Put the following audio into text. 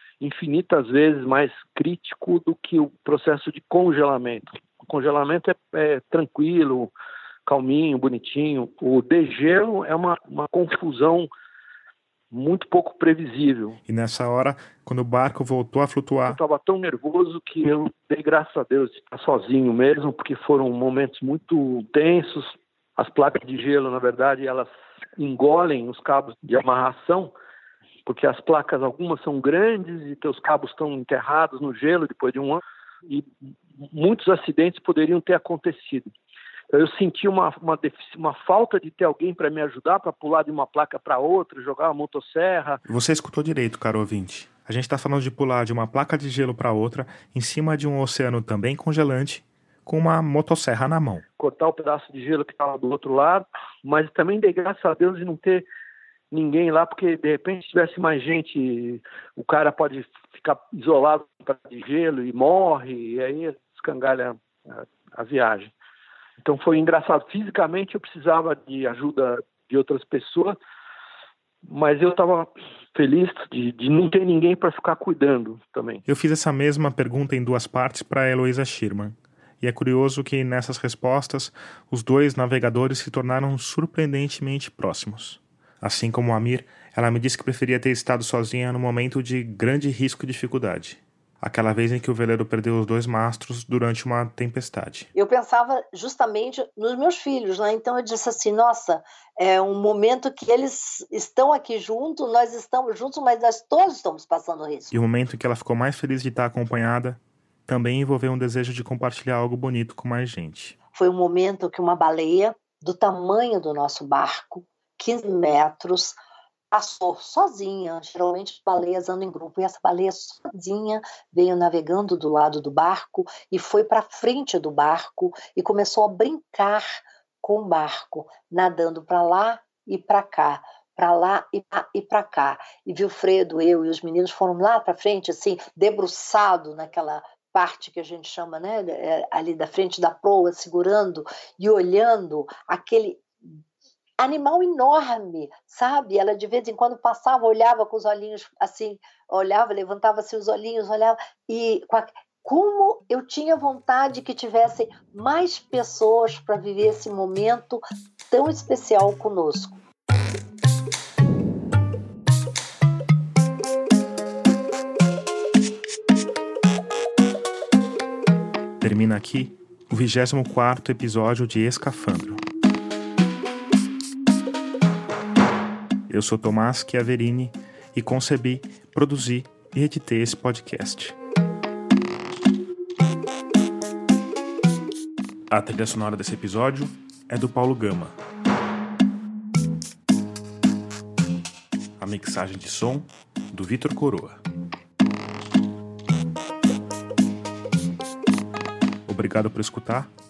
infinitas vezes mais crítico do que o processo de congelamento. O congelamento é, é tranquilo, calminho, bonitinho. O degelo é uma, uma confusão muito pouco previsível. E nessa hora, quando o barco voltou a flutuar. Eu estava tão nervoso que eu dei graças a Deus de estar sozinho mesmo, porque foram momentos muito tensos. As placas de gelo, na verdade, elas engolem os cabos de amarração, porque as placas, algumas são grandes e teus cabos estão enterrados no gelo depois de um ano, e muitos acidentes poderiam ter acontecido. Eu senti uma, uma, uma falta de ter alguém para me ajudar para pular de uma placa para outra, jogar uma motosserra. Você escutou direito, caro ouvinte. A gente está falando de pular de uma placa de gelo para outra em cima de um oceano também congelante com uma motosserra na mão. Cortar o pedaço de gelo que estava do outro lado, mas também dei graças a Deus de não ter ninguém lá, porque de repente se tivesse mais gente, o cara pode ficar isolado de gelo e morre, e aí escangalha a, a viagem. Então foi engraçado. Fisicamente eu precisava de ajuda de outras pessoas, mas eu estava feliz de, de, não ter ninguém para ficar cuidando também. Eu fiz essa mesma pergunta em duas partes para Heloísa Schirman. E é curioso que nessas respostas os dois navegadores se tornaram surpreendentemente próximos. Assim como a Amir, ela me disse que preferia ter estado sozinha no momento de grande risco e dificuldade aquela vez em que o veleiro perdeu os dois mastros durante uma tempestade. Eu pensava justamente nos meus filhos, né? Então eu disse assim: nossa, é um momento que eles estão aqui juntos, nós estamos juntos, mas nós todos estamos passando risco. E o momento em que ela ficou mais feliz de estar acompanhada também envolveu um desejo de compartilhar algo bonito com mais gente. Foi um momento que uma baleia do tamanho do nosso barco, 15 metros, passou sozinha. Geralmente baleias andam em grupo e essa baleia sozinha veio navegando do lado do barco e foi para frente do barco e começou a brincar com o barco, nadando para lá e para cá, para lá e para cá. E Vilfredo, eu e os meninos foram lá para frente, assim, debruçado naquela parte que a gente chama, né, é, ali da frente da proa, segurando e olhando aquele animal enorme, sabe? Ela de vez em quando passava, olhava com os olhinhos assim, olhava, levantava-se os olhinhos, olhava e como eu tinha vontade que tivessem mais pessoas para viver esse momento tão especial conosco. Termina aqui o 24 episódio de Escafandro. Eu sou Tomás Chiaverini e concebi, produzi e editei esse podcast. A trilha sonora desse episódio é do Paulo Gama. A mixagem de som do Vitor Coroa. Obrigado por escutar